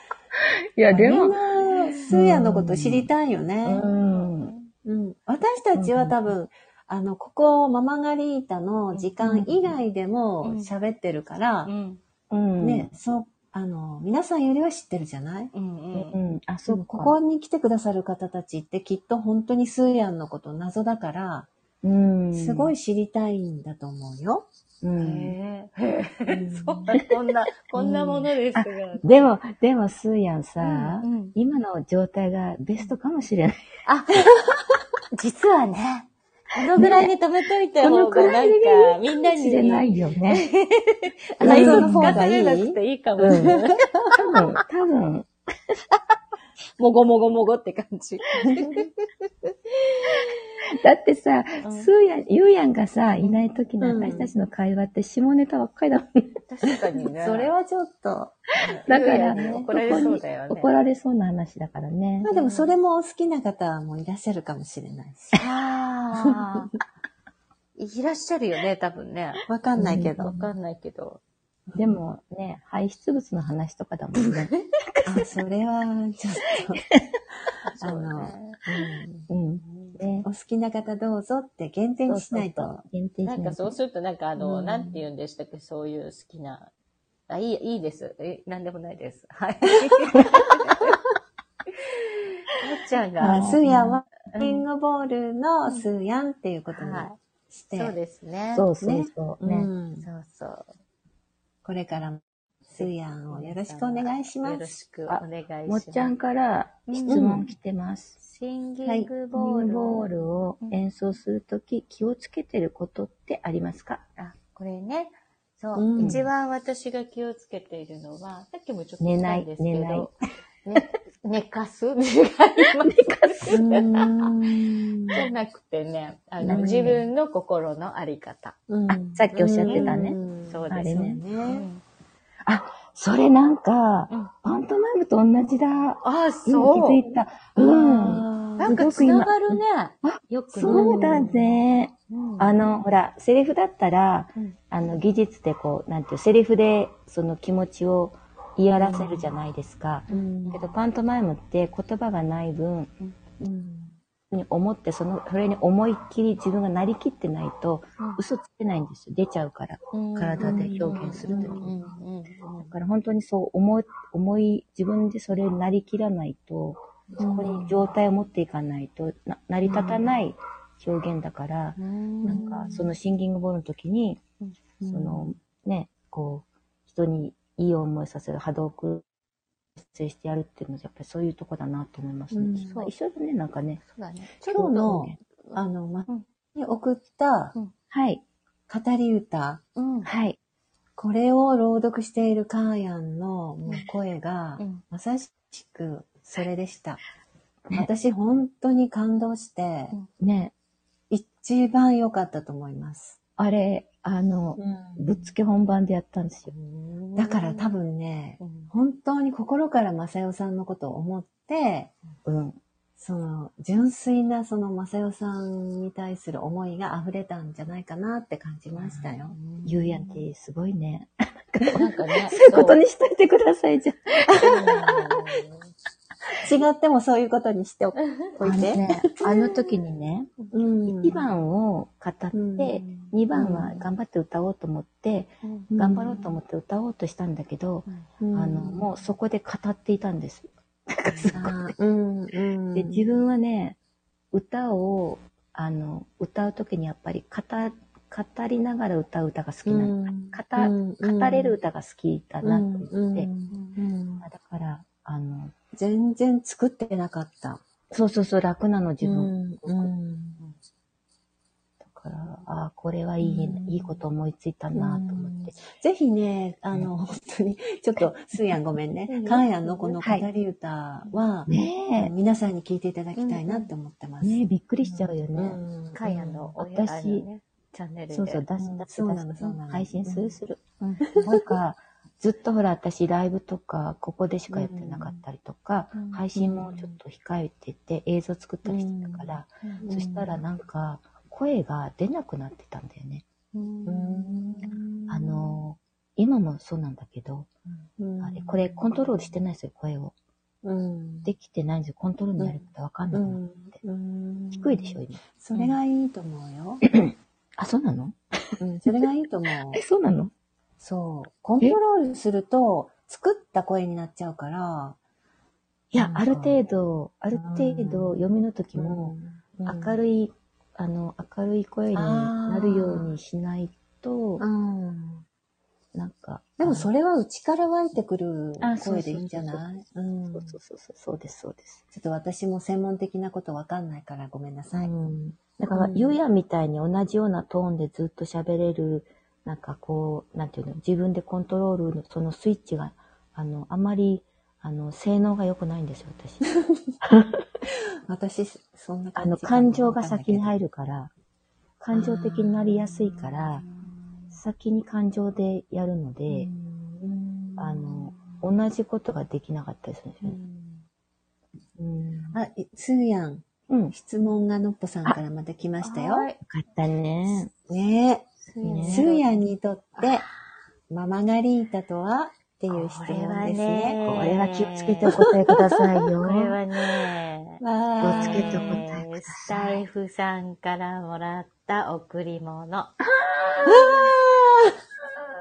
いやみん、な、スーヤのこと知りたいようね。ん。うん。私たちは多分、あの、ここ、ママガリータの時間以外でうもん喋ってるから、ん。うん。ね、そう、あの、皆さんよりは知ってるじゃないうんううん。ん。あ、そそうか。う、ここに来てくださる方たちってきっと本当にスーヤンのこと謎だから、うん。すごい知りたいんだと思うよ。うん。へえ。へうんえ。そんな、こんな、こんなものですが。でも、でも、すーやんさ、うんうん今の状態がベストかもしれない。実はね、このぐらいで止めといた方が、ねなんか、みんな知れなに、いよね。愛想の方使わがいれなくいていいかもしれない。多分、多分。もごもごもごって感じ。だってさ、うんすーやん、ゆうやんがさ、いない時のうん私たちの会話って下ネタばっかりだもんね。確かにね。それはちょっと。だから、ゆうやんに怒られそうだよねここに怒られそうな話だからねま。あでもそれもお好きな方もいらっしゃるかもしれないし。ああ。いらっしゃるよね、多分ね。わかんないけど。わかんないけど。でもね、排出物の話とかだもんね。あ、それは、ちょっと、あそうねの、うんうん。ねお。好きな方どうぞって減点しないそうそうとそう。限定しなないんかそうと。すると、なんかあの、うんなんて言うんでしたっけ、そういう好きな。あ、いい、いいです。え、なんでもないです。 はい。あっちゃんが。あスーヤンは、うんリングボールのスーヤンっていうことにはして、い。そうですね。そううそうそう。うね。んそうそう。これからもスーヤンをよろしくお願いしまよろす。しくお願いします。もっちゃんから質問来てます。シンギングボボーールルを。ボールを演奏するとき気をつけてることってありますかあ、これね。そう、うん一番私が気をつけているのは、さっきもちょっと寝言っなたいんですけど、寝ないね、寝かす 寝かすうーんじゃなくてね、あなの、くて自分の心のあり方。うんあ、さっきおっしゃってたね。うんそうあでれすねね。うね。んそれなんかうん、パントマイムと同じだ。あ、今気そづう。いた。うん。あなーんか繋がるね。よくねそうだね。うんあの、ほら、セリフだったらうん、あの、技術でこう、なんていう、セリフでその気持ちを言い表せるじゃないですか。うんけど、パントマイムって言葉がない分、うんに思って、その、それに思いっきり自分がなりきってないとうん、嘘つけないんですよ。出ちゃうから。体で表現するときうに。んうんうんだから本当にそう思い、思い、自分でそれになりきらないと、そこに状態を持っていかないと、な成り立たない表現だから、うんなんかそのシンギングボールの時に、そのね、こう、人にいい思いさせる波動をく出演してやるっていうのは、やっぱりそういうとこだなと思いますね。うんまあ一緒だね、なんかね。そうだね。今日の、あの、ま、に送ったはい、語り歌、うん。はい。これを朗読しているカーヤンのもう声がうん、まさしくそれでした。ね私本当に感動して、ね、一番良かったと思います。あれ、あの、ぶっつけ本番でやったんですよ。だから多分ね、うん本当に心から正代さんのことを思って、うん。その、純粋なその、正代さんに対する思いが溢れたんじゃないかなって感じましたよ。ゆうやってすごいね。なんかね、 そういうことにしといてください、じゃ違ってもそういうことにしておくあ。おいのて。ね、あの時にね、うん1番を語って、2番は頑張って歌おうと思って、頑張ろうと思って歌おうとしたんだけど、うんあの、もうそこで語っていたんです。あーうんうんで、自分はね、歌を、あの、歌う時にやっぱり語、語りながら歌う歌が好きなの。語語れる歌が好きだなと思って。まあだから、あの、全然作ってなかった。そうそうそう、楽なの自分。うんだから、ああ、これはいい、うんいいこと思いついたなと思って。ぜひね、あの、本当に、ちょっと、すーやんごめんね。かんやんのこの語り歌は、ね皆さんに聞いていただきたいなって思ってまえ、す。ねえ、びっくりしちゃうよね。うんかやのおや私あのね、チャンネルで。そうそう、出うす、ん出す、そう出なすのそうなの配信する、する。うんなんか、ずっとほら、私、ライブとか、ここでしかやってなかったりとか、うん配信もちょっと控えてて、映像作ったりしてたから、うんそしたらなんか、声が出なくなってたんだよね。うんあ、の、今もそうなんだけど、うんあれ、これ、コントロールしてないですよ、声を。うんできてないんですよ、コントロールのやり方わかんなうくなっんて。うん低いでしょ、今。それがいいと思うよ。あ、そうなのうん、それがいいと思う。え、そうなのそう。コントロールすると、作った声になっちゃうから、いやな、んかある程度、ある程度、読みの時も、明るい。い、あの、明るい声になるようにしないとう、ん。なんか。でもそれ、れは内から湧いてくるあそうそ声うそうでいいんじゃないうんそうちそょうそうそう、そうです、そうです。っと私も専門的なことわかんないからごめんなさい。うん。だからう、んゆうやみたいに同じようなトーンでずっと喋れる、なんかこう、なんていうの、自分でコントロールの、そのスイッチが、あの、あまり、あの、性能が良くないんですよ、私。私、そんなあ感じの、感情が先に入るから、感情的になりやすいから、先に感情でやるので、あの、同じことができなかったりするんですよね。うん。よあ、いすーやん。うん質問がのっぽさんからまた来ましたよ。かったね。ねえ。ねすーやんにとって、ママガリータとはっていう質問ですね。これは気をつけてお答えくださいよ。これはね、わ気をつけておー。答えくだスさタいイフさんからもらった贈り物。